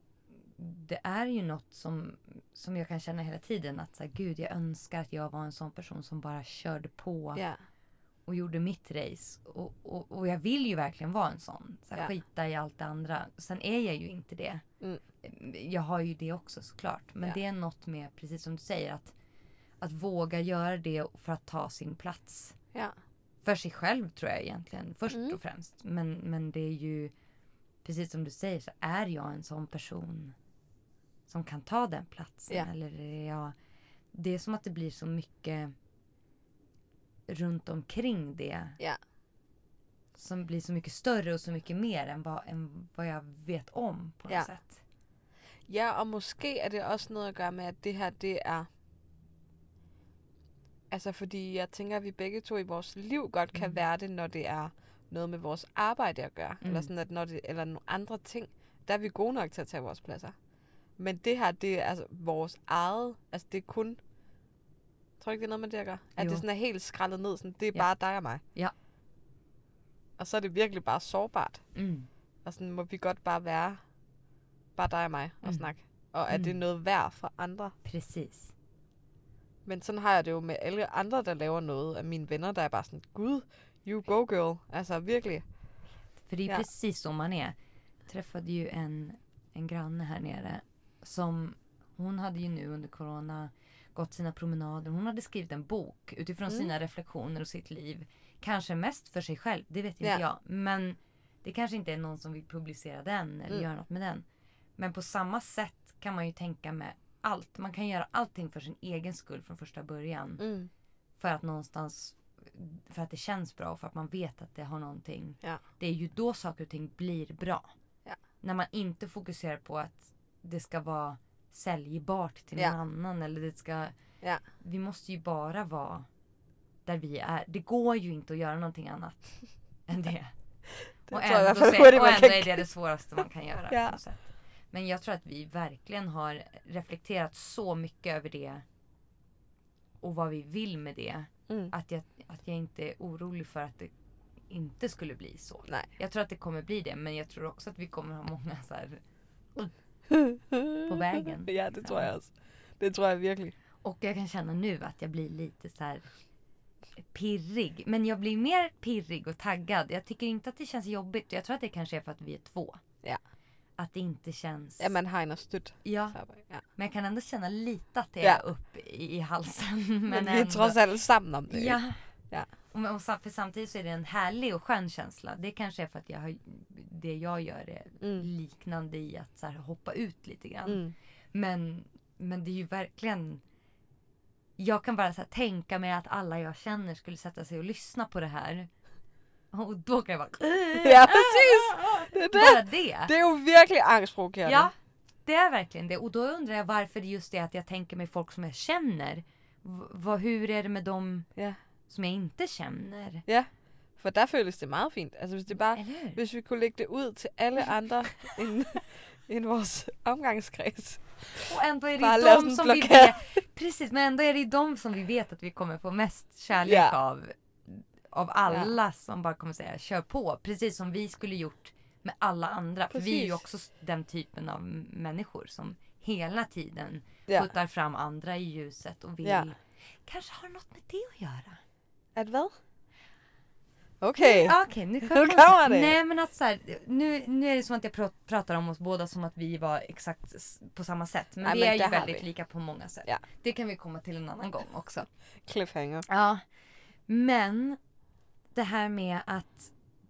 Det är ju något som, som jag kan känna hela tiden att så här, gud jag önskar att jag var en sån person som bara körde på Ja. och gjorde mitt race. Och, och, och jag vill ju verkligen vara en sån. Så här, Ja. Skita i allt det andra. Sen är jag ju inte det. Mm. Jag har ju det också såklart. Men Ja. det är något med, precis som du säger, att, att våga göra det för att ta sin plats Ja. för sig själv tror jag egentligen först Mm. och främst. Men, men det är ju precis som du säger så är jag en sån person som kan ta den platsen. Ja. Eller är jag, det är som att det blir så mycket runt omkring det. Ja. Som blir så mycket större och så mycket mer än vad, än vad jag vet om på något Ja. sätt. Ja, og måske er det også noget at gøre med, at det her, det er... Altså, fordi jeg tænker, at vi begge to i vores liv godt kan Mm. være det, når det er noget med vores arbejde at gøre. Mm. Eller Mm. sådan, at når det, eller nogle andre ting, der er vi gode nok til at tage vores pladser. Men det her, det er altså vores eget, altså det er kun... Tror du ikke, det er noget med det at gøre? At Jo. det sådan er helt skrællet ned, sådan, det er ja. Ja. bare dig og mig. Ja. Og så er det virkelig bare sårbart. Mm. Og sådan må vi godt bare være, bare dig og mig, og Mm. snakke. Og er det Mm. noget værd for andre? Precis. Men sådan har jeg det jo med alle andre, der laver noget af mine venner, der er bare sådan, gud, you go girl. Altså virkelig. För det är Ja. precis så man är. Jag träffade ju en, en granne här nere som hon hade ju nu under corona gått sina promenader. Hon hade skrivit en bok utifrån Mm. sina reflektioner och sitt liv. Kanske mest för sig själv, det vet inte Ja. jag. Men det kanske inte är någon som vill publicera den eller Mm. göra något med den. Men på samma sätt kan man ju tänka med allt. Man kan göra allting för sin egen skull från första början. Mm. För att någonstans för att det känns bra och för att man vet att det har någonting. Ja. Det är ju då saker och ting blir bra. Ja. När man inte fokuserar på att det ska vara säljbart till någon Ja. annan. Eller det ska, Ja. Vi måste ju bara vara där vi är. Det går ju inte att göra någonting annat än det. Det och tror jeg i ändå, hvert fald så, hurtigt, och man ändå kan är det det svåraste man kan göra. Ja. på något sätt. Men jeg tror at vi verkligen har reflekterat så mycket över det och vad vi vill med det. Mm. Att jag, att jag inte är orolig för att det inte skulle bli så. Nej. Jag tror att det kommer bli det men jag tror också att vi kommer ha många så här. På vägen. ja, det tror Ja. jeg også. Det tror jeg virkelig. Och jag kan känna nu att jag blir lite så här pirrig. Men jag blir mer pirrig och taggad. Jag tycker inte att det känns jobbigt. Jag tror att det kanske är för att vi är två. Ja. Att det inte känns... At man hegner stødt. ja. Ja. Men jag kan ändå känna lite att det Ja. är upp i, i halsen. Men, Men, vi er ändå, trods alt sammen om det. Ja. Ja. Och, men- och sam- för samtidigt så är det en härlig och skön känsla. Det kanske är för att jag har, det jag gör är Mm. liknande i att så här, hoppa ut lite grann. Mm. Men, men det är ju verkligen... Jag kan bara så här, tänka mig att alla jag känner skulle sätta sig och lyssna på det här. Och då kan jag bara... Ja, precis! Det, det, Bara det. det är jo virkelig angstprovokerende. Ja, det är verkligen det. Och då undrar jag varför det just det att jag tänker mig folk som jag känner. V- vad, hur är det med dem Ja. som jeg inte känner? ja. For der føles det meget fint. Altså hvis det bare Eller hur? Hvis vi kunne lægge det ud til alle andre end, end vores omgangskreds. Och ändå är det Bara ju lös de en som vi blockad. vet. Precis, men ändå är det ju de som vi vet att vi kommer få mest kärlek Ja. av. Av alla som bara kommer säga kör på. Precis som vi skulle gjort med alla andra. För vi är ju Precis. också s- den typen av m- människor som hela tiden Ja. puttar fram andra i ljuset och vill. Ja. Kanske har något med det att göra. At hvad? Okay. Ja, Okej, nu Nu kommer kommer det. Nej men att så här, nu, nu är det som att jag pr- pratar om oss båda som att vi var exakt s- på samma sätt. Men Ja, vi men är det ju har väldigt vi. lika på många sätt. Ja. Det kan vi komma till en annan gång också. Cliffhanger. Ja. Men det här med att